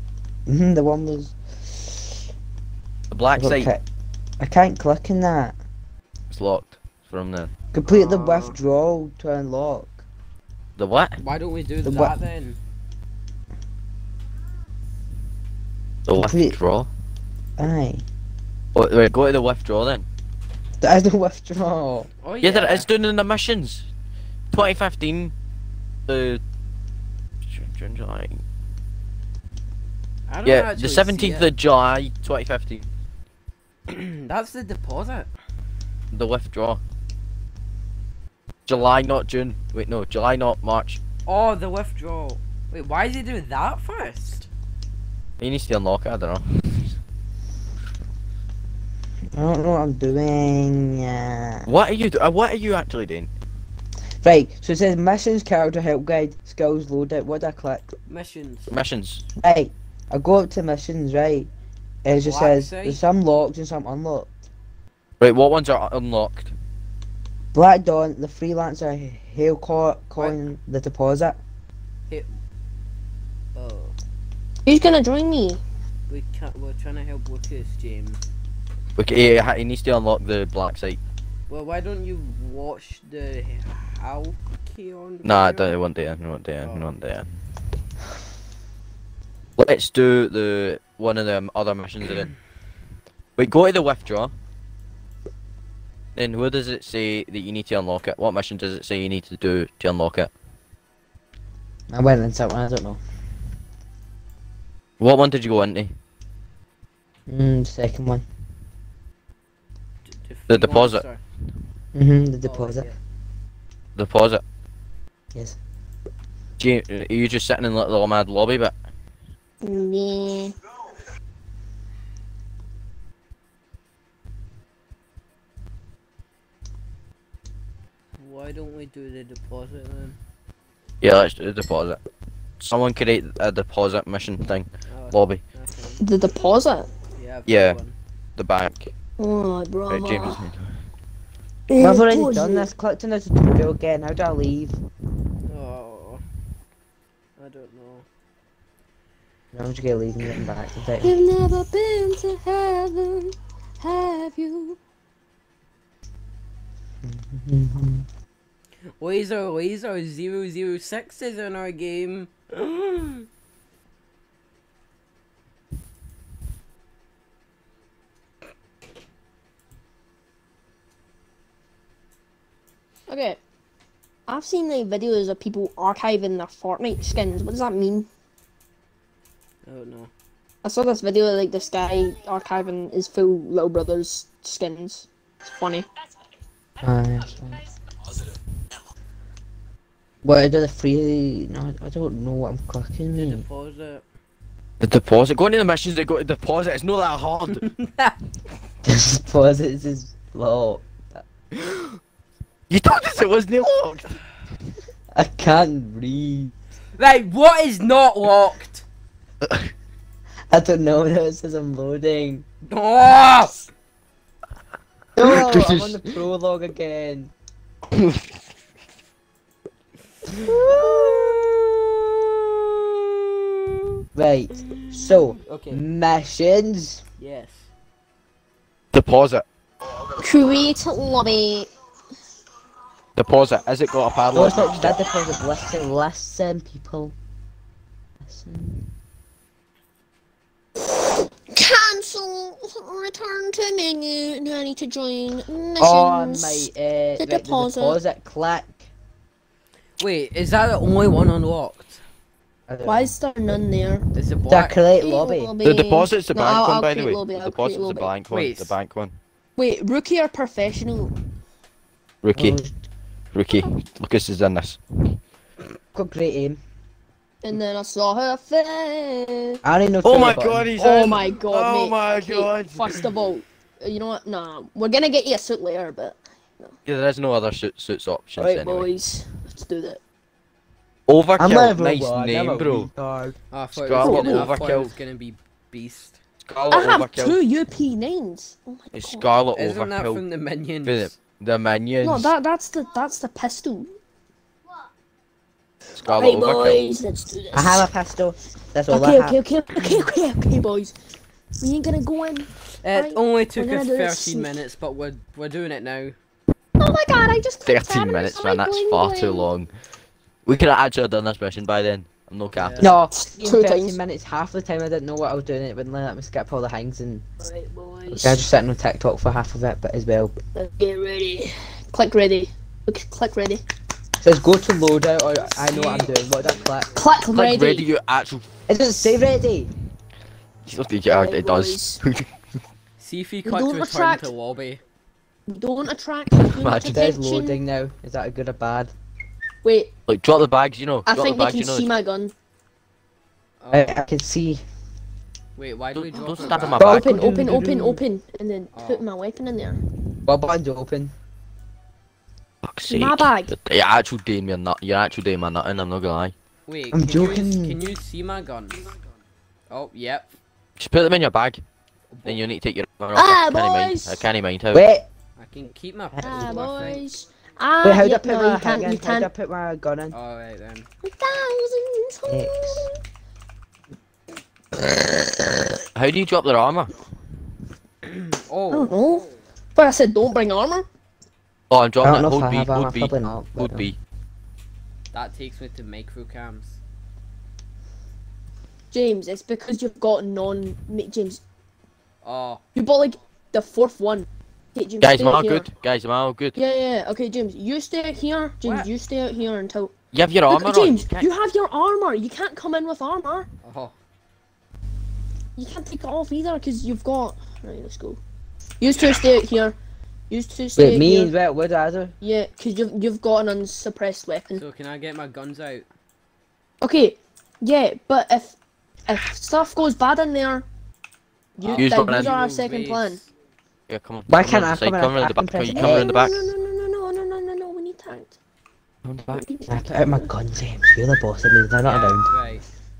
Mhm, the one was. The black I got I can't click in that. It's locked from there. Complete the Oh. withdrawal to unlock. the what? Why don't we do The that what? then? The Complete- withdraw. Aye. Oh, wait, go to the withdraw then. That is the withdrawal. Oh Yeah, there is doing in the missions. 2015. The June, June, July. I don't Yeah, the 17th of July, 2015. That's the deposit. The withdraw. July, not June. Wait, no, July, not March. Oh, the withdrawal. Wait, why did he do that first? He needs to unlock it, I don't know. I don't know what I'm doing. Uh... What are you do- uh, What are you actually doing? Right, so it says missions, character help guide, skills loadout. What did I click? Missions. Missions. Right, I go up to missions, right? And it just Black says there's some locked and some unlocked. Right, what ones are unlocked? Black Dawn, the freelancer, Hail Co- Coin, the deposit. Oh, Who's gonna join me? we can't. We're trying to help Lucas, James. Okay, he, he needs to unlock the black site. Well, why don't you watch the Halcyon? Nah, I don't want to. I want to. I Oh. want to. Let's do the one of the other missions then. Wait, go to the withdraw. Then where does it say that you need to unlock it? What mission does it say you need to do to unlock it? I went into that one, I don't know. What one did you go into? Mm, second one. D- d- The deposit. monster. Mm-hmm, the Oh, deposit. yeah. Deposit. Yes. Do you, are you just sitting in the little mad lobby bit? Yeah. Why don't we do the deposit then? Yeah, let's do the deposit. Someone create a deposit mission thing. Oh, Lobby. okay. The deposit. Yeah. Yeah. The bank. Oh, bro. Right, James. I've already done this, clicked on the tutorial again, how do I leave? Oh. I don't know. No, I'm just gonna leave and get back to the You've never been to heaven, have you? Laser Laser 006 is in our game. Okay. I've seen like videos of people archiving their Fortnite skins. What does that mean? I don't know. I saw this video of, like this guy archiving his full little brother's skins. It's funny. Yes. What, do the free... No, I don't know what I'm The clicking. deposit. The deposit. Go into the missions that go to deposit. It's not that hard. This deposit is low. you told us it wasn't locked. I can't read. right, what is not locked? I don't know, it says I'm loading. Oh! No, I'm on the prologue again. Right, so, Okay. missions. Yes. Deposit. Create lobby. Deposit. Has it got a No, padlock? it's not that deposit. Listen, listen, people. Listen. Cancel. Return to menu. Now I need to join missions. On my, uh, right, the deposit. deposit, click. Wait, is that the only one unlocked? Why is there none there? there? Is it The black? create Create lobby. The deposit's the No, bank I'll- one, I'll by the way. lobby, The I'll deposit's the bank one. Wait. The bank one. Wait, rookie or professional? Rookie. Rookie. Lucas is in this. got great aim. And then I saw her face. I don't know. Oh my button. god, he's Oh in. my god, Oh mate. my Okay, god. First of all, you know what? Nah, we're gonna get you a suit later, but Yeah, there is no other suit, suits options alright, anyway. boys, let's do that. I'm Overkill. level Nice one, I'm name, bro. Oh, I it was Scarlet gonna, I thought it Overkill. was gonna be Beast. Scarlet I have Overkill. two UP names. Oh my It's god. Scarlet Isn't that from the Minions? The, the minions. No, that that's the that's the pistol. Scarlet Right, Overkill. boys, let's do this. I have a pistol. That's all Okay, I okay, have. okay, okay, okay, okay, boys. We ain't gonna go in. It uh, Right, only took us gonna do this 13 minutes, but we're we're doing it now. Oh my god, I just 13 minutes, man. That's far too long. We could have actually done this mission by then. I'm no capping. No, Two in 13 times. minutes, half the time I didn't know what I was doing. It wouldn't let me skip all the hangs and Right, boys. I was just sitting on TikTok for half of it, but as well. Let's get ready. Click ready. Look, click ready. It says go to loadout or I know what I'm doing. What did I click? Click, Click ready. ready, you actual. It doesn't say ready. You don't think it, Right, it does. See if you We click don't return attract- to lobby. Don't attract too much Imagine. It attention. loading now. Is that a good or bad? Wait, like, drop the bags, you know. I drop think the they can you know. see my gun. Oh, I, I can see. wait, why do we Don't- drop don't the stand on back? my back. Open, open, open, open, and then put Oh. my weapon in there. What button's open? Fuck's sake. My bag. You're actual doing me a nut. You're actual doing my nutting, I'm not gonna lie. Wait, I'm can joking. You, can you see my gun? Oh, yep. Just put them in your bag. Then you need to take your armor off. Ah, I can't mind. boys. I can't mind how. Wait, I can keep my Ah, pistol, I think. boys. Ah, wait, how do I yeah, put no, my you hang in? How do I put my gun in? Alright then. Thousands. X. How do you drop their armor? I Oh. don't know. But I said don't bring armor. Oh, I'm dropping don't it. know if Hold I B, have armor, hold B, probably not. but, hold B. That takes me to micro cams. James, it's because you've got non. James, Oh. you bought like the fourth one. Okay, James, Guys, stay am I all good? Guys, am I all good? Yeah, yeah, yeah. Okay, James, you stay out here. James, What? you stay out here until. You have your Look, armor James, on. can't- you have your armor. You can't come in with armor. Oh. You can't take it off either because you've got. Right, let's go. You two stay out here. You two stay Wait, out me here. and Red, what did I do? Yeah, because you've you've got an unsuppressed weapon. So can I get my guns out? Okay, yeah, but if if stuff goes bad in there, you ah. Use then use our second race. plan. Yeah, come on. Why can't I come around the back? You come around the back. No, no, no, no, no, no, no, no, we need tanks. Come back. I put out my guns, James. You're the boss of me, they're not around.